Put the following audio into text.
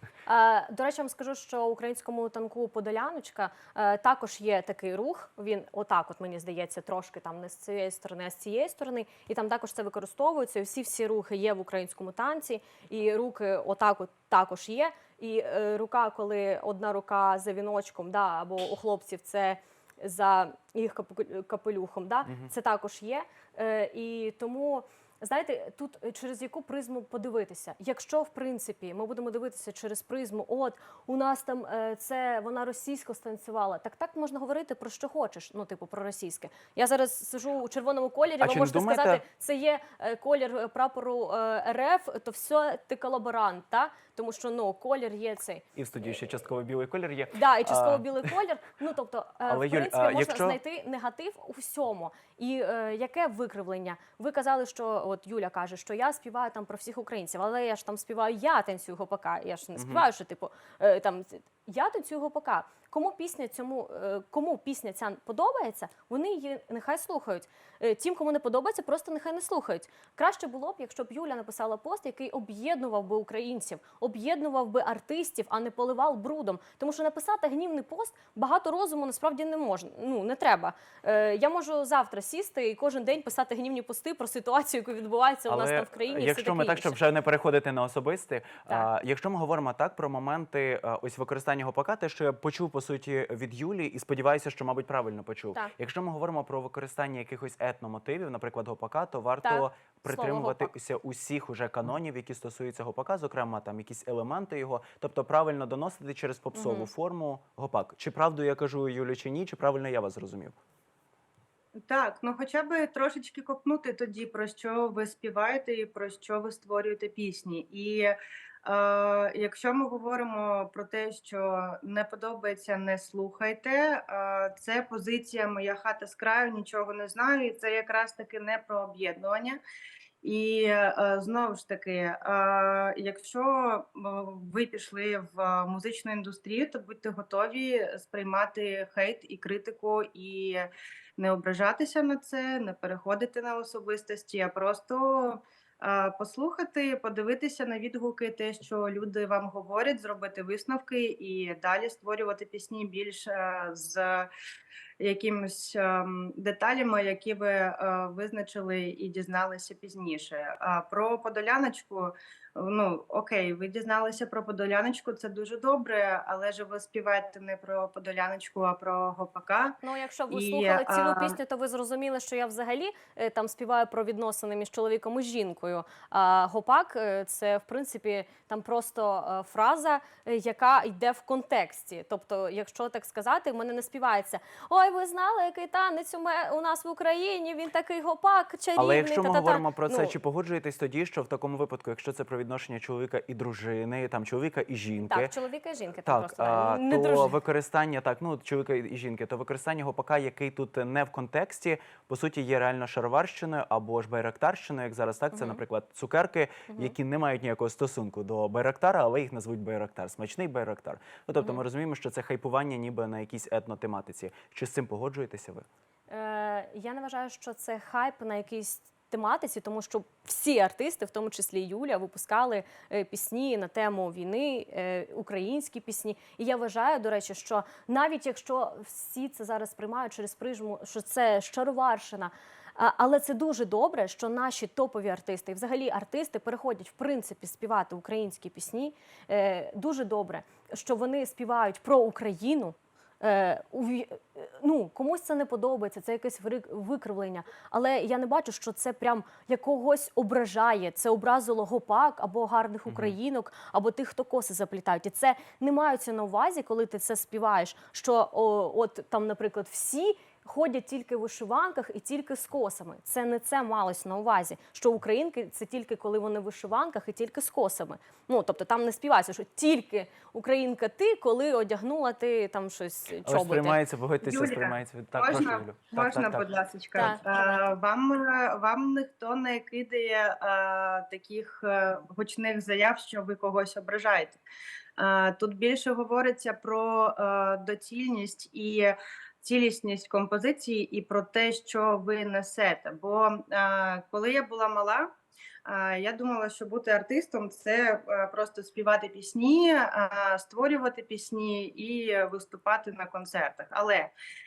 Е, До речі, вам скажу, що українському танку Подоляночка е, також є такий рух. Він отак, от мені здається, трошки там не з цієї сторони, а з цієї сторони. І там також це використовується. Всі всі рухи є в українському танці, і руки отак от також є. І е, рука, коли одна рука за віночком, да, або у хлопців це за їх капелюхом, да, Мгм. це також є. Е, і тому. Знаєте, тут е, через яку призму подивитися? Якщо в принципі ми будемо дивитися через призму, от у нас там е, це вона російсько станцювала. Так так можна говорити про що хочеш. Ну, типу, про російське. Я зараз сижу у червоному кольорі. А ви можете думаєте- сказати, це є е, колір прапору РФ, то все ти колаборант, та тому що ну колір є цей. І в студії ще частково білий колір є. Да, і частково А. білий колір. Ну тобто, е, Але, в Юль, принципі, а можна якщо- знайти негатив у всьому. І е, яке викривлення? Ви казали, що от Юля каже, що я співаю там про всіх українців, але я ж там співаю я танцюю гопака. Я ж не співаю, що типу е, там я танцюю гопака. Кому пісня цьому, е, кому пісня ця подобається, вони її нехай слухають. Е, Тим, кому не подобається, просто нехай не слухають. Краще було б, якщо б Юля написала пост, який об'єднував би українців, об'єднував би артистів, а не поливав брудом. Тому що написати гнівний пост багато розуму насправді не можна. Ну не треба. Е, я можу завтра сісти і кожен день писати гнівні пости про ситуацію, яка відбувається у нас там в країні. все якщо ми так, щоб вже не переходити на особисте, якщо ми говоримо так про моменти ось використання гопака, те, що я почув по суті від Юлі, і сподіваюся, що мабуть правильно почув. Так. Якщо ми говоримо про використання якихось етномотивів, наприклад, гопака, то варто Так. притримуватися усіх уже канонів, які стосуються гопака, зокрема там якісь елементи його, тобто правильно доносити через попсову Мгм. форму гопак. Чи правду я кажу Юлі, чи ні? Чи правильно я вас зрозумів? Так, ну хоча б трошечки копнути тоді, про що ви співаєте і про що ви створюєте пісні. І якщо ми говоримо про те, що не подобається, не слухайте. Е, це позиція Моя хата з краю, нічого не знаю. І це якраз таки не про об'єднування. І е, знову ж таки, е, якщо е, ви пішли в е, музичну індустрію, то будьте готові сприймати хейт і критику, і не ображатися на це, не переходити на особистості, а просто е, послухати, подивитися на відгуки, те, що люди вам говорять, зробити висновки і далі створювати пісні більш з якимись ем, деталями, які ви е, визначили і дізналися пізніше. А про подоляночку, ну окей, ви дізналися про подоляночку, це дуже добре, але ж ви співаєте не про подоляночку, а про гопака. Ну, якщо ви І, слухали цілу а, пісню, то ви зрозуміли, що я взагалі е, там співаю про відносини між чоловіком і жінкою. А гопак е, це в принципі там просто е, фраза, е, яка йде в контексті. Тобто, якщо так сказати, в мене не співається Ой, ви знали, який танець у ме- у нас в Україні? Він такий гопак, чарівний. Але якщо ми та-та-та». говоримо про це, Ну, чи погоджуєтесь тоді, що в такому випадку, якщо це про відношення чоловіка і дружини, там чоловіка і жінки, так, чоловіка і жінки, так, просто а, не то використання так, ну чоловіка і жінки, то використання гопака, який тут не в контексті, по суті, є реально шароварщиною або ж байрактарщиною, як зараз так. Це, Мгм. наприклад, цукерки, Мгм. які не мають ніякого стосунку до байрактара, але їх назвуть байрактар, смачний байрактар. Ну тобто, Мгм. ми розуміємо, що це хайпування, ніби на якійсь етнотематиці. Чи цим погоджуєтеся ви? Е, я не вважаю, що це хайп на якійсь тематиці, тому що всі артисти, в тому числі і Юля, випускали е, пісні на тему війни, е, українські пісні. І я вважаю, до речі, що навіть якщо всі це зараз сприймають через призму, що це Шароварщина. а, Але це дуже добре, що наші топові артисти, і взагалі артисти переходять в принципі співати українські пісні. Е, Дуже добре, що вони співають про Україну. Е, ну, комусь це не подобається, це якесь викривлення. Але я не бачу, що це прям якогось ображає. Це образило гопак або гарних українок, або тих, хто коси заплітають. І це не мається на увазі, коли ти це співаєш. Що о, от там, наприклад, всі. Ходять тільки в вишиванках і тільки з косами. Це не це малось на увазі. Що українки це тільки коли вони в вишиванках і тільки з косами. Ну тобто там не співається, що тільки українка ти, коли одягнула ти там щось Але сприймається, погодьтеся, сприймається від так, можна? прошу, Так, Можна, так, будь ласка, вам, е, вам ніхто не кидає е, таких е, гучних заяв, що ви когось ображаєте. Тут більше говориться про доцільність і цілісність композиції, і про те, що ви несете. Бо е, коли я була мала. е, Я думала, що бути артистом це е, просто співати пісні, е, створювати пісні і виступати на концертах. Але